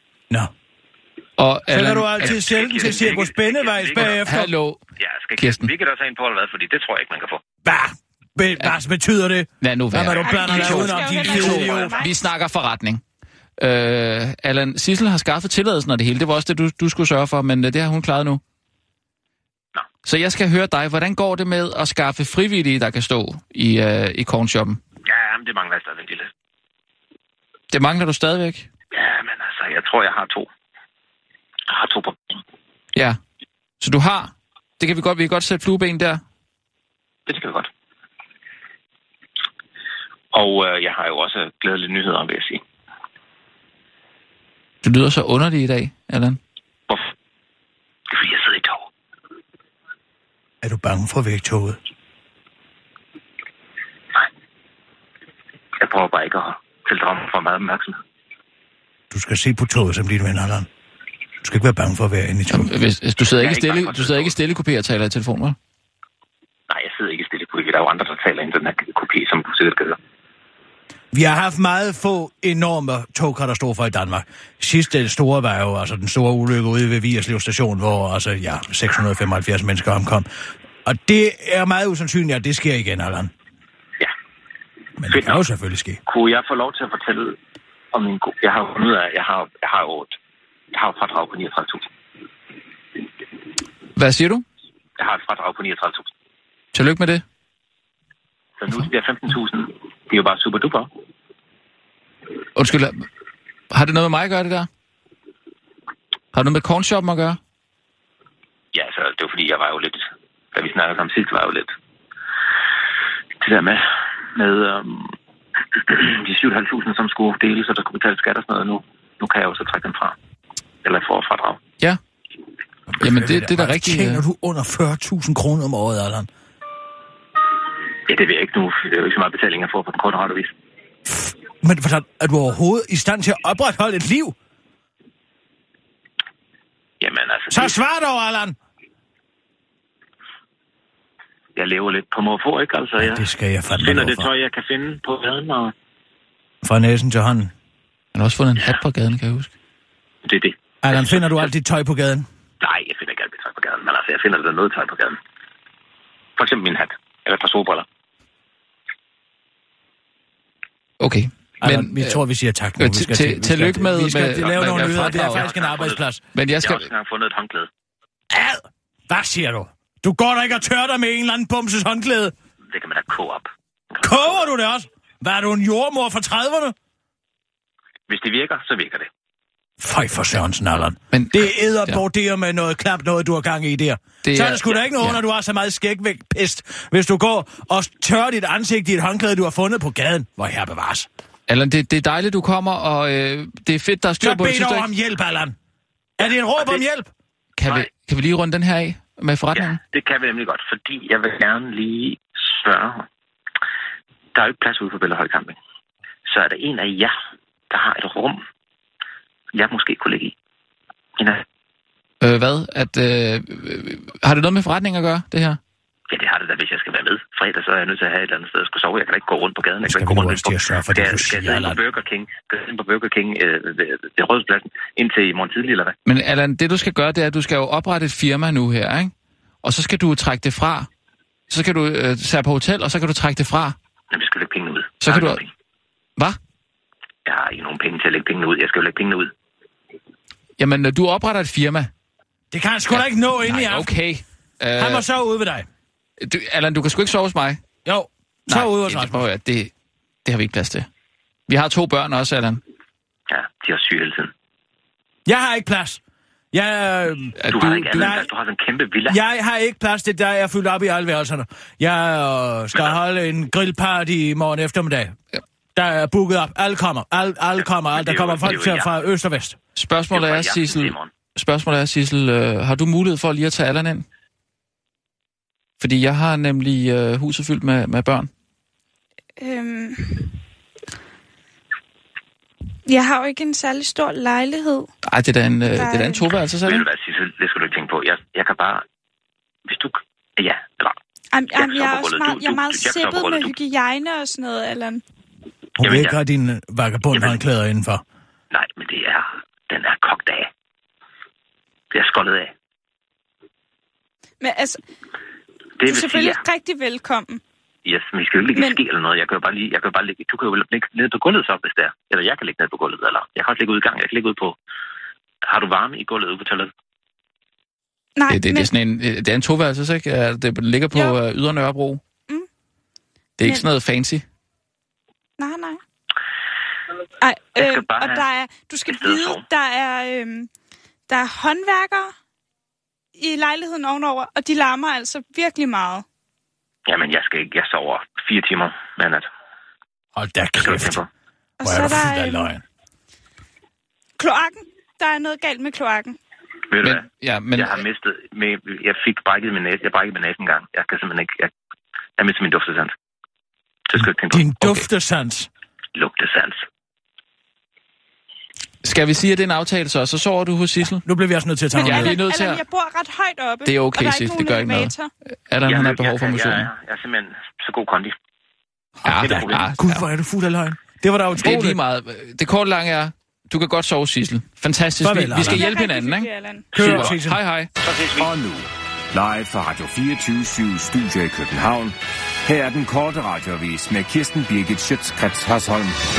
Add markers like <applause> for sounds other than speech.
Nå. Og Så kan Allan, du altid sælge den til Cirko Spændevejs bagefter. hallo. Ja, skal Kirsten. Vi kan da også have en på eller hvad, fordi det tror jeg ikke, man kan få. Hvad? Be- Hvad betyder det? Lad nu Hvad er du være. blander I dig to. udenom, din Skal jo heller fede ikke idiot? være Vi snakker forretning. Øh, Allan, Sissel har skaffet tilladelsen og det hele. Det var også det, du, du skulle sørge for, men øh, det har hun klaret nu. Nå. Så jeg skal høre dig, hvordan går det med at skaffe frivillige, der kan stå i, øh, i kornshoppen? Ja, men det mangler altså jeg stadigvæk lidt. Det mangler du stadigvæk? Ja, men altså, jeg tror, jeg har to. Jeg har to på. Ja. Så du har? Det kan vi godt, vi kan godt sætte flueben der. Det skal vi godt. Og øh, jeg har jo også glædelige nyheder, vil jeg sige. Du lyder så underlig i dag, Allan. Hvorfor? Det er fordi, jeg sidder i tog. Er du bange for vægtoget? Nej. Jeg prøver bare ikke at tildrage mig for meget opmærksomhed. Du skal se på toget som din ven, Allan. Du skal ikke være bange for at være inde i toget. Hvis, hvis du sidder Jeg er ikke ikke bange stille, for at du sidder sidde ikke på. stille i kopier og taler i telefon, hva'? Nej, jeg sidder ikke i stille kubi. Der er jo andre, der taler ind i den her kopi, som du sikkert kan høre. Vi har haft meget få enorme togkatastrofer i Danmark. Sidste store var jo altså den store ulykke ude ved Vierslev station, hvor altså, ja, 675 mennesker omkom. Og det er meget usandsynligt, at det sker igen, Allan. Ja. Men det kan jo selvfølgelig ske. Kunne jeg få lov til at fortælle om min god... Jeg har jo fundet ud af, at jeg har, jeg har jo et, jeg har et fradrag på 39.000. Hvad siger du? Jeg har et fradrag på 39.000. Tillykke med det. Så nu de der 15.000, det er jo bare super duper. Undskyld, har det noget med mig at gøre, det der? Har det noget med kornshoppen at gøre? Ja, altså, det var fordi, jeg var jo lidt... Da vi snakkede om sidst, var jeg jo lidt... Det der med, med øhm, <clears throat> de 7.500, som skulle deles, og der skulle betales skat og sådan noget. Nu, nu kan jeg jo så trække dem fra. Eller få et fradrag. Ja. Jamen, det, det er da Hvad rigtigt. Tjener øh, du under 40.000 kroner om året, Allan? Ja, det vil jeg ikke nu. Det er jo ikke så meget betaling, jeg får på den korte rettevis. Men hvordan er du overhovedet i stand til at opretholde et liv? Jamen, altså... Så det- svar dog, Allan! jeg lever lidt på må få, ikke? Altså, jeg Det skal jeg fandme finder lov det for. tøj, jeg kan finde på gaden, og Fra næsen til hånden. Han har også fundet en hat på gaden, kan jeg huske. det er det. Allan, finder du alt dit tøj på gaden? Nej, jeg finder ikke alt mit tøj på gaden, men altså, jeg finder da noget tøj på gaden. For eksempel min hat, eller et par solbriller. Okay. Allan, Men, vi øh, tror, vi siger tak nu. øh, Vi skal til- vi skal tillykke med- Vi skal med- lave med- nogle med nyheder. Det er fradraget. faktisk en arbejdsplads. men jeg Jeg har skal... også engang fundet et håndklæde. Ad! Hvad siger du? Du går da ikke og tørrer dig med en eller anden bumses håndklæde. Det kan man da koge op. Koger du det også? Var du en jordmor fra 30'erne? Hvis det virker, så virker det. Fej for Sørensen, Allan. Men- det æder Ja. ja. med noget klap, noget du har gang i der. Det Det så er er- det sgu da ikke noget, Ja. når du har så meget skægvægt pest, hvis du går og tørrer dit ansigt i et håndklæde, du har fundet på gaden. Hvor her bevares. Allan, det, det er dejligt, du kommer, og øh, det er fedt, der er styr Så på det. bed Synes du dog ikke? om hjælp, Allan. Er det en råb om hjælp? Kan, vi, Nej. kan vi lige runde den her af med forretningen? Ja, det kan vi nemlig godt, fordi jeg vil gerne lige spørge. Der er jo ikke plads ude på Bellahøj Camping. Så er der en af jer, der har et rum, jeg måske kunne ligge i. En af... Øh, hvad? At, øh, øh, har det noget med forretning at gøre, det her? Ja, det har det da, hvis jeg skal være med. Fredag, så er jeg nødt til at have et eller andet sted at skulle sove. Jeg kan da ikke gå rundt på gaden. Jeg Skal kan ikke vi gå nu rundt også til at sørge for det, Skal- du Skal jeg siger, sidde inde på eller- Burger King, skal jeg sidde inde på Burger King øh, ved, ved Rådhuspladsen indtil i morgen tidlig, eller hvad? Men Allan, det du skal gøre, det er, at du skal jo oprette et firma nu her, ikke? Og så skal du trække det fra. Så kan du øh, tage på hotel, og så kan du trække det fra. Jamen, vi skal lægge pengene ud. Så Jeg har kan du- ikke nogen penge. Hvad? Jeg har ikke nogen penge til at lægge pengene ud. Jeg skal jo lægge pengene ud. Jamen, øh, du opretter et firma. Det kan han sgu da ikke nå ind i Nej, aften. okay. Øh, Han var så ude ved dig. du, Allan, du kan sgu ikke sove hos mig. Jo, så Nej, ude hos det, mig. det, prøv at høre, det, det har vi ikke plads til. Vi har to børn også, Allan. Ja, de er også syge hele tiden. Jeg har ikke plads. Jeg, øh, At Du, du har ikke du- andet nej. plads. Du har sådan en kæmpe villa. jeg har ikke plads til dig. Jeg er fyldt op i alle værelserne. Jeg øh, skal holde en grillparty i morgen eftermiddag. Der er booket op. Alle kommer. Alle, alle kommer. Alle, det der er jo- kommer det er folk jo til jer. fra øst og vest. Spørgsmålet Det er er, fra i aften til Sissel, i morgen. spørgsmålet er, Sissel øh, har du mulighed for lige at tage Allan ind? Fordi jeg har nemlig øh, huset fyldt med, med børn. Øhm, jeg har jo ikke en særlig stor lejlighed. Ej, det er da en, øh, det er da Nej. en toværelse, Ved sådan. du hvad, Sissel? Det skal du ikke tænke på. Jeg, jeg kan bare... Hvis du... Ja, eller... Am, Jeg am, jeg, er stopper også rullet. Du- meget, jeg er du- meget jeg stopper sippet rullet. med Du- hygiejne og sådan noget, Allan. Hun øh, Jamen, vil ja. ikke gøre dine vagabondhåndklæder indenfor. Nej, men det er... Den er kogt af. Det er skoldet af. Men altså, Det du er vil sige, selvfølgelig ja. rigtig velkommen. Yes, men vi skal jo ikke ligge i Men- ske eller noget. Jeg kan jo bare lige... Jeg kan jo bare ligge, du kan jo ligge ned på gulvet så, hvis det er. Eller jeg kan ligge ned på gulvet, eller... Jeg kan også ligge ude i gang. Jeg kan ligge ude på... Har du varme i gulvet ude på toilettet? Nej, Det, det, det, men, er sådan en, øh, det er en toværelse, ikke? Ja, Det ligger på Jo. øh, Ydre Nørrebro. Mm. Det er ikke Men- sådan noget fancy. nej, nej. Ej, Jeg skal øh, bare og have der er, du skal et sted at vide, sove. der er, øhm, der er håndværkere i lejligheden ovenover, og de larmer altså virkelig meget. Jamen, jeg skal ikke. Jeg sover fire timer hver nat. Hold da Det skal du ikke kæft. tænke på. Og Hvor så er er du fuld der af øhm, løgn. kloakken. Der er noget galt med kloakken. Ved du Men, hvad? ja, men, Jeg har mistet... med- Jeg fik brækket min næse. Jeg brækkede min næse en gang. Jeg kan simpelthen ikke... Jeg, jeg mistede min duftesans. Det skal du ikke tænke på. Din duftesans. Lugtesans. skal vi sige, at det er en aftale så? Så sover du hos Sissel? Nu bliver vi også nødt til at tage Men nogle jeg er med. lige nødt til Allan, at- jeg bor ret højt oppe. Det er okay, og der er Sif, ikke det nogen gør ikke noget. elevator. Allan, Jeg han har løb- behov for jeg, jeg, motion. jeg, jeg, er simpelthen så god kondi. Ja, det er ja, problemet. ja. Gud, hvor er du fuld af løgn. Det var da Det er lige utroligt. meget. Det korte lange er, du kan godt sove, Sissel. Fantastisk. Farvel, Vi, vi skal Allan. hjælpe Det er rigtig hinanden, ikke? hyggeligt, Allan. Kør, Super. Sissel. Hej, hej. Og nu, live fra Radio 24 Studio i København. Her er den korte radiovis med Kirsten Birgit Schøtzgrads Hasholm.